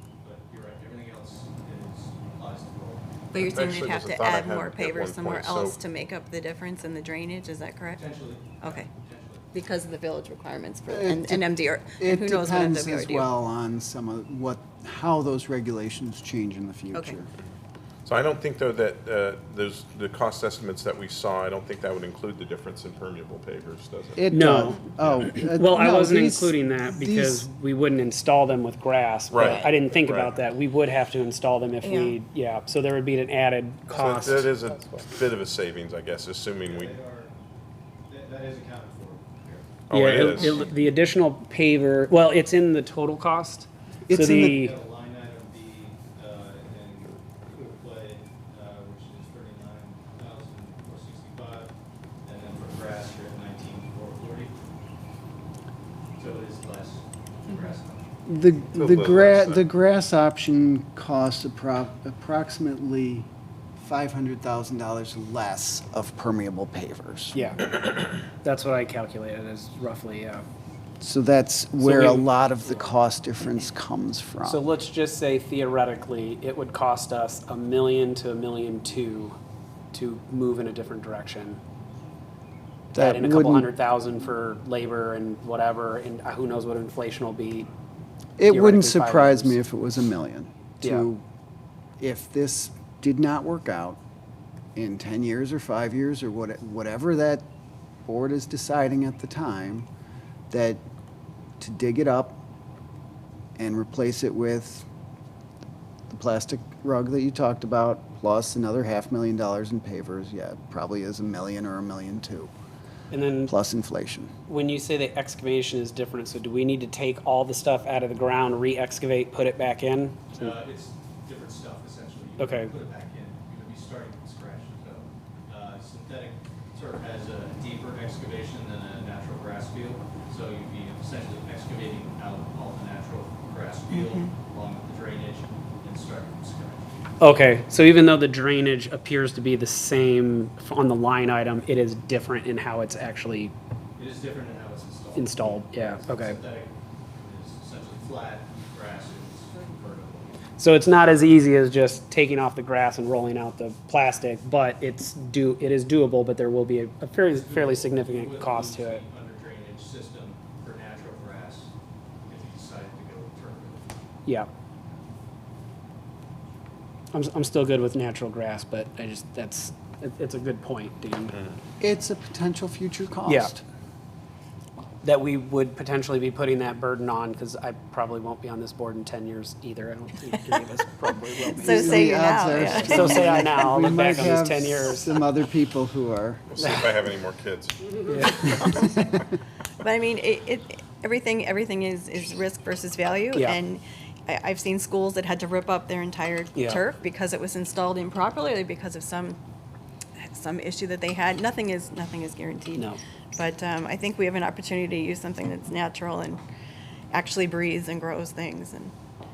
But you're saying they'd Actually, have there's a to thought I add had more at pavers one somewhere point, so- else to make up the difference in the drainage, is that correct? potentially. Okay. Potentially. Because of the village requirements for, It and and MDR, and It who knows what MWRD. depends as well on some of what, how those regulations change in the future. So I don't think, though, that uh, those, the cost estimates that we saw, I don't think that would include the difference in permeable pavers, does it? It No. does. Oh. uh, Well, I no, wasn't these- including that because these- we wouldn't install them with grass. but Right. I didn't think Right. about that. We would have to install them if we, yeah, so there would be an added So cost. That is a bit of a savings, I guess, assuming we, They are, that, that is accounted for here. oh, it Yeah, is. it- The additional paver, well, it's in the total cost. So It's in the, the- Got a line item B, uh, in quick play, uh, which is thirty-nine thousand four sixty-five, and then for grass, you're at nineteen four forty. So it is less grass. The, a the little gra, less than- the grass option costs appro- approximately five hundred thousand dollars less of permeable pavers. yeah, that's what I calculated as roughly, yeah. So that's where a we- lot of the cost difference comes So from. let's just say theoretically, it would cost us a million to a million two to move in a different direction. Add in a couple wouldn't- hundred thousand for labor and whatever, and uh, who knows what inflation will be. It wouldn't theoretically five surprise me years. if it was a million. To, if this did not work out in ten years or five years or what, whatever that board is deciding at the time, that to dig it up and replace it with the plastic rug that you talked about, plus another half million dollars in pavers, yeah, it probably is a million or a million two, And then plus inflation. when you say the excavation is different, so do we need to take all the stuff out of the ground, re-excavate, put it back in? Uh, it's different stuff essentially. You Okay. Put it back in, you're gonna be starting from scratch, so, uh, synthetic turf has a deeper excavation than a natural grass field, so you'd be essentially excavating out all the natural grass field Mm-hmm. along with the drainage and starting from scratch. Okay, so even though the drainage appears to be the same f- on the line item, it is different in how it's actually It is different in how it's installed. installed, yeah, okay. Synthetic is essentially flat, grass is vertical. So it's not as easy as just taking off the grass and rolling out the plastic, but it's do, it is doable, but there will be a a fairly, fairly significant With cost the to it. Under drainage system for natural grass, if you decided to go turf it. Yeah. I'm, s- I'm still good with natural grass, but I just, that's, it- it's a good point, Dan. It's a potential future cost. Yeah. That we would potentially be putting that burden on, because I probably won't be on this board in ten years either. I don't think any of us probably will be. So say The you're odds now, are yeah. So say I now, I'll We look might back on this have ten years. Some other people who are, We'll see if I have any more kids. But I mean, it, it, everything, everything is, is risk versus value. Yeah. And I, I've seen schools that had to rip up their entire Yeah. turf because it was installed improperly, because of some, some issue that they had. Nothing is, nothing is guaranteed. No. But, um, I think we have an opportunity to use something that's natural and actually breathes and grows things and